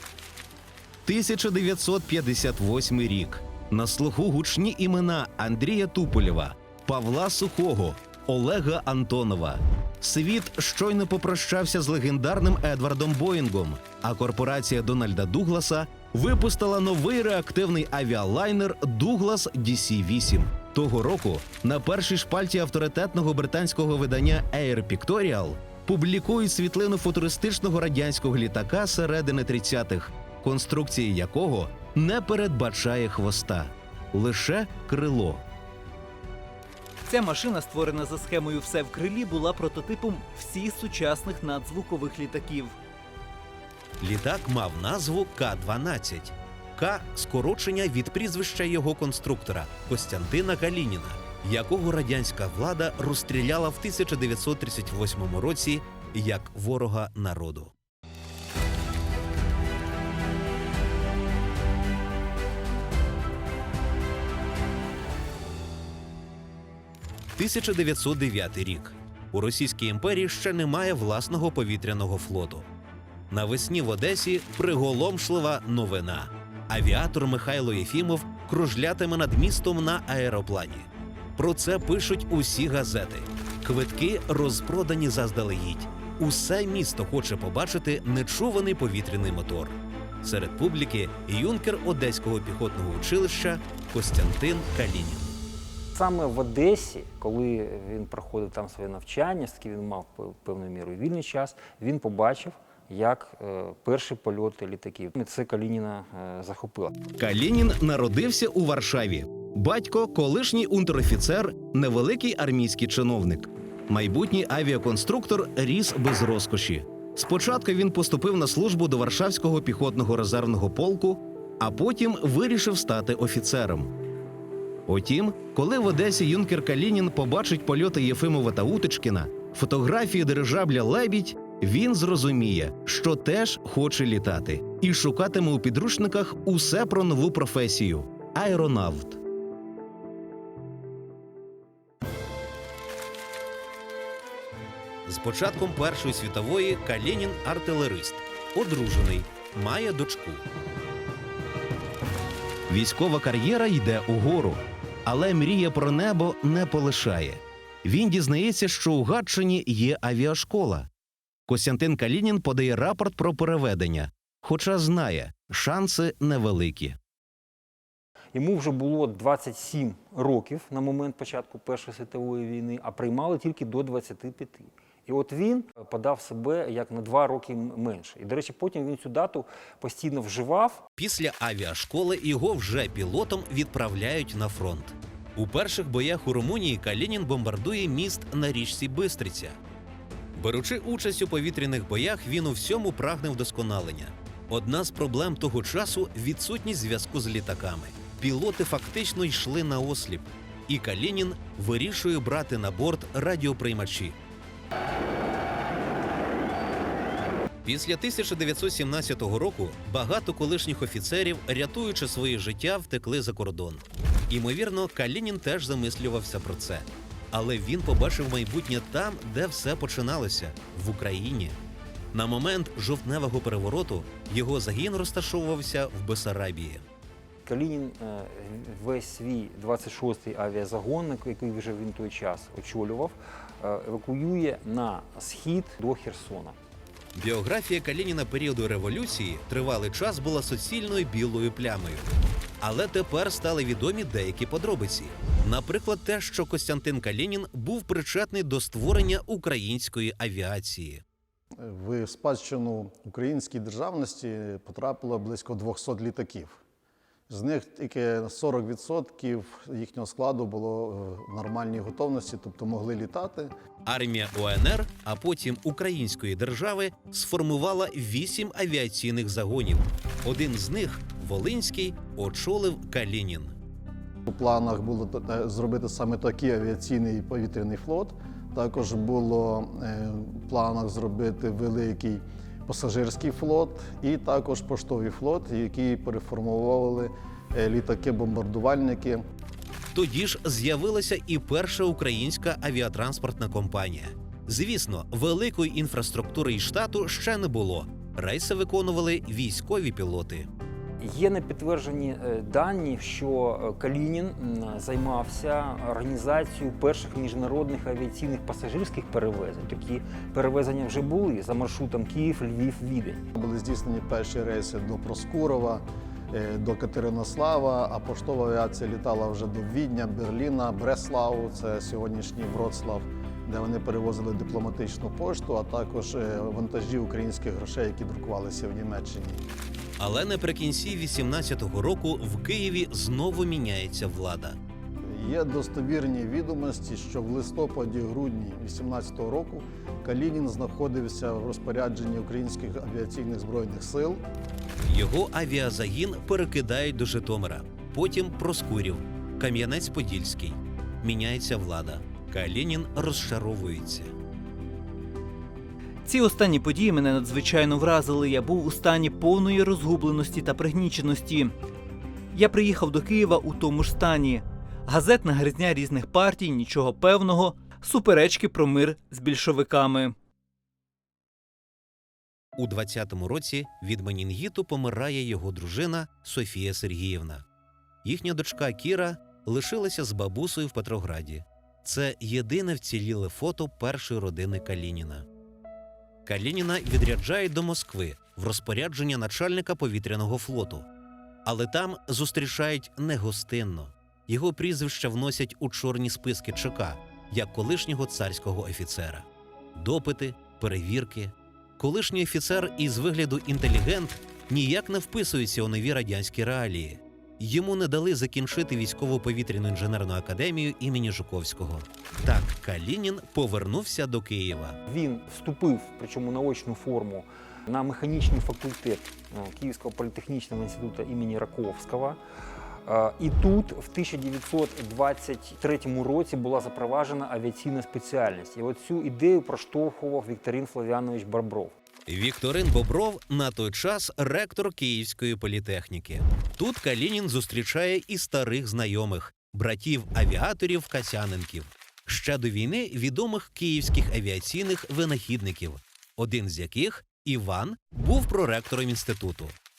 1958 рік. На слуху гучні імена Андрія Туполєва, Павла Сухого, Олега Антонова. Світ щойно попрощався з легендарним Едвардом Боїнгом, а корпорація Дональда Дугласа випустила новий реактивний авіалайнер Дуглас DC-8. Того року на першій шпальті авторитетного британського видання Air Pictorial публікують світлину футуристичного радянського літака середини 30-х, конструкції якого не передбачає хвоста, лише крило. Ця машина, створена за схемою все в крилі, була прототипом всіх сучасних надзвукових літаків. Літак мав назву К-12. К скорочення від прізвища його конструктора Костянтина Калініна, якого радянська влада розстріляла в 1938 році як ворога народу. «1909 рік. У Російській імперії ще немає власного повітряного флоту. Навесні в Одесі приголомшлива новина. Авіатор Михайло Єфімов кружлятиме над містом на аероплані. Про це пишуть усі газети. Квитки розпродані заздалегідь. Усе місто хоче побачити нечуваний повітряний мотор. Серед публіки юнкер Одеського піхотного училища Костянтин Калінін. Саме в Одесі, коли він проходив там своє навчання, оскільки він мав певною мірою вільний час, він побачив, як е, перші польоти літаків. Це Калініна е, захопило. Калінін народився у Варшаві. Батько колишній унтерофіцер, невеликий армійський чиновник. Майбутній авіаконструктор ріс без розкоші. Спочатку він поступив на службу до Варшавського піхотного резервного полку, а потім вирішив стати офіцером. Утім, коли в Одесі юнкер Калінін побачить польоти Єфимова та Утичкіна, фотографії дирижабля Лебідь, він зрозуміє, що теж хоче літати, і шукатиме у підручниках усе про нову професію аеронавт. З початком Першої світової Калінін артилерист, одружений, має дочку. Військова кар'єра йде угору, але мрія про небо не полишає. Він дізнається, що у Гатчині є авіашкола. Костянтин Калінін подає рапорт про переведення, хоча знає, шанси невеликі. Йому вже було 27 років на момент початку Першої світової війни, а приймали тільки до 25. І от він подав себе як на два роки менше. І, до речі, потім він цю дату постійно вживав. Після авіашколи його вже пілотом відправляють на фронт. У перших боях у Румунії Калінін бомбардує міст на річці Бистриця. Беручи участь у повітряних боях, він у всьому прагне вдосконалення. Одна з проблем того часу відсутність зв'язку з літаками. Пілоти фактично йшли на осліп, і Калінін вирішує брати на борт радіоприймачі. Після 1917 року багато колишніх офіцерів, рятуючи своє життя, втекли за кордон. Імовірно, Калінін теж замислювався про це. Але він побачив майбутнє там, де все починалося в Україні. На момент жовтневого перевороту його загін розташовувався в Бесарабії. Калінін е, весь свій 26-й авіазагон, який вже він той час очолював, е, евакуює на схід до Херсона. Біографія Калініна періоду революції тривалий час була суцільною білою плямою. Але тепер стали відомі деякі подробиці. Наприклад, те, що Костянтин Калінін був причетний до створення української авіації. В спадщину українській державності потрапило близько 200 літаків. З них тільки 40% їхнього складу було в нормальній готовності, тобто могли літати. Армія УНР, а потім Української держави, сформувала вісім авіаційних загонів. Один з них, Волинський, очолив Калінін. У планах було е, зробити саме такий авіаційний повітряний флот. Також було е, в планах зробити великий пасажирський флот і також поштовий флот, які переформували е, літаки-бомбардувальники. Тоді ж з'явилася і перша українська авіатранспортна компанія. Звісно, великої інфраструктури і штату ще не було. Рейси виконували військові пілоти. Є на підтверджені е, дані, що е, Калінін займався організацією перших міжнародних авіаційних пасажирських перевезень. Такі перевезення вже були за маршрутом Київ, Львів, Відень. Були здійснені перші рейси до Проскурова, до Катеринослава, а поштова авіація літала вже до Відня, Берліна, Бреславу, це сьогоднішній Вроцлав, де вони перевозили дипломатичну пошту, а також е, вантажі українських грошей, які друкувалися в Німеччині. Але наприкінці 18-го року в Києві знову міняється влада. Є достовірні відомості, що в листопаді-грудні 18-го року Калінін знаходився в розпорядженні українських авіаційних збройних сил. Його авіазагін перекидають до Житомира, потім Проскурів, Кам'янець-Подільський. Міняється влада. Калінін розчаровується. Ці останні події мене надзвичайно вразили. Я був у стані повної розгубленості та пригніченості. Я приїхав до Києва у тому ж стані. Газетна гризня різних партій, нічого певного, суперечки про мир з більшовиками. У 20-му році від менінгіту помирає його дружина Софія Сергіївна. Їхня дочка Кіра лишилася з бабусею в Петрограді. Це єдине вціліле фото першої родини Калініна. Калініна відряджають до Москви в розпорядження начальника повітряного флоту. Але там зустрічають негостинно. Його прізвища вносять у чорні списки ЧК як колишнього царського офіцера. Допити, перевірки, колишній офіцер із вигляду інтелігент ніяк не вписується у нові радянські реалії. Йому не дали закінчити військово-повітряну інженерну академію імені Жуковського. Так Калінін повернувся до Києва. Він вступив, причому на очну форму, на механічний факультет е, Київського політехнічного інституту імені Раковського. І тут в 1923 році була запроваджена авіаційна спеціальність. І от цю ідею проштовхував Вікторин Флавіанович Барбров. Вікторин Бобров на той час ректор Київської політехніки. Тут Калінін зустрічає і старих знайомих, братів авіаторів Касяненків. Ще до війни відомих київських авіаційних винахідників, один з яких Іван був проректором інституту.